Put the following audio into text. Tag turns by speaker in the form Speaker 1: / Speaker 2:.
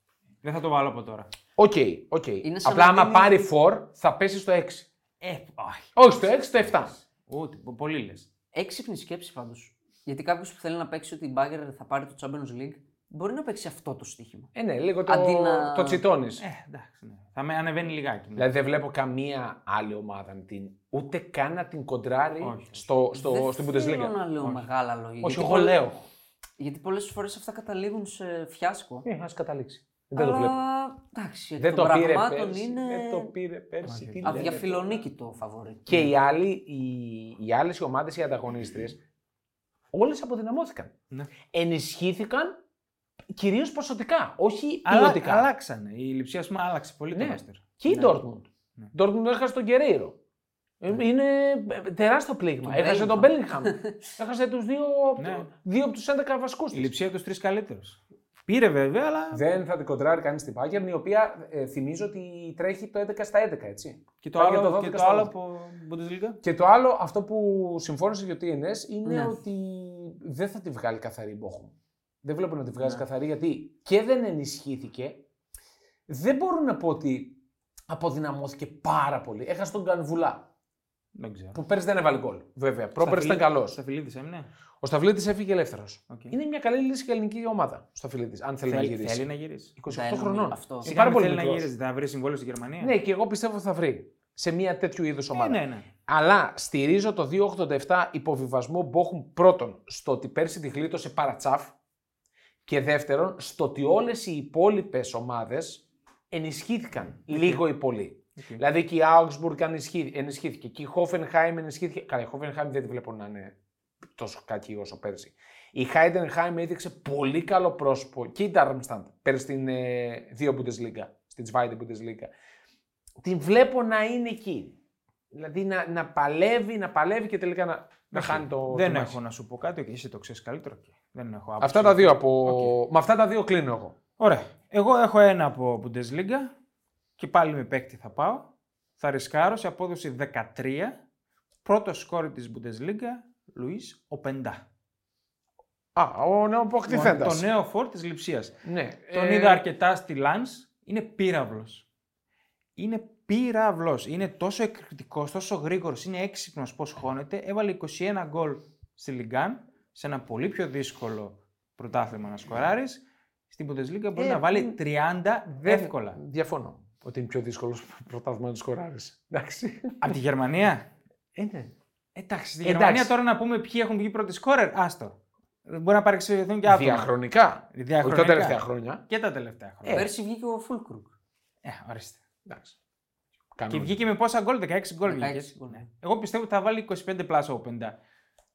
Speaker 1: Δεν θα το βάλω από τώρα.
Speaker 2: Οκ, οκ.
Speaker 3: Είναι σαν
Speaker 2: Απλά
Speaker 3: να
Speaker 2: άμα
Speaker 3: δίνει-
Speaker 2: πάρει 4 θα πέσει στο 6.
Speaker 1: Ε, όχι.
Speaker 2: Όχι, στο 6, στο 7.
Speaker 1: Ούτε, πο- πολύ λες.
Speaker 3: Έξυπνη σκέψη πάντω. Γιατί κάποιο που θέλει να παίξει ότι η Μπάγκερ θα πάρει το Champions League, μπορεί να παίξει αυτό το στοίχημα.
Speaker 2: Ε, ναι, λίγο το,
Speaker 3: Αντί να-
Speaker 2: το τσιτώνεις.
Speaker 1: Ε, εντάξει, ναι. Θα με ανεβαίνει λιγάκι. ναι.
Speaker 2: Δηλαδή δεν βλέπω καμία άλλη ομάδα να την. ούτε καν να την κοντράρει
Speaker 1: Όχι.
Speaker 2: στο, στο,
Speaker 3: Δεν
Speaker 2: στην
Speaker 3: θέλω
Speaker 2: Bundesliga.
Speaker 3: να λέω μεγάλα λόγια.
Speaker 2: Όχι,
Speaker 3: γιατί
Speaker 2: εγώ
Speaker 3: πολλ-
Speaker 2: λέω.
Speaker 3: Γιατί πολλέ φορέ αυτά καταλήγουν σε φιάσκο.
Speaker 2: Ε, ας καταλήξει. Δεν
Speaker 3: αλλά...
Speaker 2: το βλέπω.
Speaker 3: Εντάξει, εκ
Speaker 2: Δεν
Speaker 3: των
Speaker 2: το πήρε
Speaker 3: πραγμάτων
Speaker 2: πέρσι.
Speaker 3: είναι
Speaker 2: Δεν το πήρε πέρσι. Τι λέτε.
Speaker 3: αδιαφιλονίκητο φαβορή. Ναι.
Speaker 2: Και οι, άλλοι, οι, οι άλλες οι ομάδες, οι ανταγωνίστριες, όλες αποδυναμώθηκαν.
Speaker 1: Ναι.
Speaker 2: Ενισχύθηκαν κυρίως ποσοτικά, όχι
Speaker 1: Αλλά,
Speaker 2: ποιοτικά.
Speaker 1: αλλάξανε. Η λειψία, ας πούμε, άλλαξε πολύ
Speaker 2: Ναι.
Speaker 1: το roster.
Speaker 2: Και η
Speaker 3: Ναι.
Speaker 2: Dortmund.
Speaker 1: Ναι.
Speaker 2: Η Dortmund έχασε τον Γκερέιρο. Ε, Είναι τεράστιο πλήγμα.
Speaker 3: Τον
Speaker 2: έχασε τον
Speaker 3: Bellingham.
Speaker 2: Bellingham. έχασε τους δύο,
Speaker 1: Ναι.
Speaker 2: δύο από τους 11 βασικούς
Speaker 1: Η
Speaker 2: της.
Speaker 1: λειψία τους τρεις καλύτερους. Πήρε βέβαια, αλλά.
Speaker 2: Δεν θα την κοντράρει κανεί την Bayern, η οποία ε, θυμίζω ότι τρέχει το 11 στα 11, έτσι.
Speaker 1: Και το
Speaker 2: Πάει
Speaker 1: άλλο,
Speaker 2: για 12
Speaker 1: και το
Speaker 2: στα
Speaker 1: άλλο
Speaker 2: 12.
Speaker 1: από Bundesliga.
Speaker 2: Και το άλλο, αυτό που συμφώνησε για το TNS είναι
Speaker 3: Ναι.
Speaker 2: ότι δεν θα τη βγάλει καθαρή η Bochum. Δεν βλέπω να τη βγάζει καθαρή γιατί και δεν ενισχύθηκε. Δεν μπορώ να πω ότι αποδυναμώθηκε πάρα πολύ. Έχασε τον Κανβουλά
Speaker 1: Δεν ξέρω.
Speaker 2: που πέρυσι δεν έβαλε γκολ. Βέβαια. Πρόπερ ήταν
Speaker 1: Σταφυλίδη-
Speaker 2: καλό.
Speaker 1: Σταφυλίδης έμεινε.
Speaker 2: Ο Σταυλίτη έφυγε ελεύθερο.
Speaker 1: Οκ.
Speaker 2: Είναι μια καλή λύση για ελληνική ομάδα στο Σταυλίτη, αν θέλει, να
Speaker 1: Θέλει,
Speaker 2: γυρίσει.
Speaker 1: θέλει να γυρίσει.
Speaker 2: 28
Speaker 3: Ναι, νομίζω
Speaker 2: χρονών.
Speaker 3: αυτό.
Speaker 2: Είναι
Speaker 1: Σιγά
Speaker 2: πάρα
Speaker 1: μην
Speaker 2: πολύ
Speaker 1: θέλει να
Speaker 2: μικρός.
Speaker 1: γυρίσει. Θα βρει συμβόλαιο στη Γερμανία.
Speaker 2: Ναι, και εγώ πιστεύω θα βρει σε μια τέτοιου είδου
Speaker 1: ναι,
Speaker 2: ομάδα.
Speaker 1: ναι, ναι.
Speaker 2: Αλλά στηρίζω το 287 υποβιβασμό Μπόχουμ πρώτον στο ότι πέρσι τη γλίτωσε παρατσάφ και δεύτερον στο ότι όλες οι υπόλοιπες ομάδες ενισχύθηκαν λίγο ή πολύ. Δηλαδή και η Augsburg ανισχύ- ενισχύθηκε και η Hoffenheim ενισχύθηκε. Καλά, η Hoffenheim δεν τη βλέπω να είναι τόσο κακή όσο πέρσι. Η Heidenheim έδειξε πολύ καλό πρόσωπο και η Darmstadt πέρσι στην ε, δύο Bundesliga, στην Zweite Bundesliga. Την βλέπω να είναι εκεί. Δηλαδή να, να παλεύει, να παλεύει και τελικά να, να χάνει το.
Speaker 1: δεν
Speaker 2: το μάτς.
Speaker 1: έχω να σου πω κάτι, και εσύ το ξέρει καλύτερο. και Δεν έχω άποψη.
Speaker 2: Αυτά τα δύο από. Με αυτά τα δύο κλείνω εγώ.
Speaker 1: Ωραία. Εγώ έχω ένα από Bundesliga και πάλι με παίκτη θα πάω. Θα ρισκάρω σε απόδοση 13. Πρώτο σκόρ τη Bundesliga, Λουίς ο Πεντά.
Speaker 2: Α, ο νεοποκτηθέντα.
Speaker 1: Το νέο φορ τη Λιψία.
Speaker 2: Ναι.
Speaker 1: Τον
Speaker 2: Ε,
Speaker 1: είδα αρκετά στη Λάνς. Είναι πύραυλο. Είναι πύραυλο. Είναι τόσο εκρηκτικό, τόσο γρήγορο. Είναι έξυπνο πώ χώνεται. Έβαλε 21 γκολ στη Λιγκάν σε ένα πολύ πιο δύσκολο πρωτάθλημα να σκοράρει. Στην Bundesliga μπορεί
Speaker 2: Ε,
Speaker 1: να βάλει 30
Speaker 2: δεν-
Speaker 1: εύκολα.
Speaker 2: ε, Διαφωνώ ότι είναι πιο δύσκολο πρωτάθλημα να σκοράρει. Εντάξει.
Speaker 1: Από τη Γερμανία.
Speaker 2: Ε, ναι.
Speaker 1: Εντάξει,
Speaker 2: Εντάξει.
Speaker 1: στη Γερμανία τώρα να πούμε ποιοι έχουν βγει πρώτοι σκόρερ. Άστο. Μπορεί να παρεξηγηθούν και άτομα.
Speaker 2: Διαχρονικά. Όχι
Speaker 1: Διαχρονικά.
Speaker 2: τα τελευταία χρόνια.
Speaker 1: Και τα τελευταία χρόνια. Ε,
Speaker 3: Πέρσι βγήκε ο Φούλκρουκ.
Speaker 1: ορίστε.
Speaker 2: Εντάξει.
Speaker 1: Και
Speaker 2: Κανόνι.
Speaker 1: βγήκε με πόσα γκολ, 16 γκολ
Speaker 3: 16
Speaker 1: βγήκε.
Speaker 3: γκολ.
Speaker 1: Ναι. Εγώ πιστεύω ότι θα βάλει 25 πλάσα ο 50.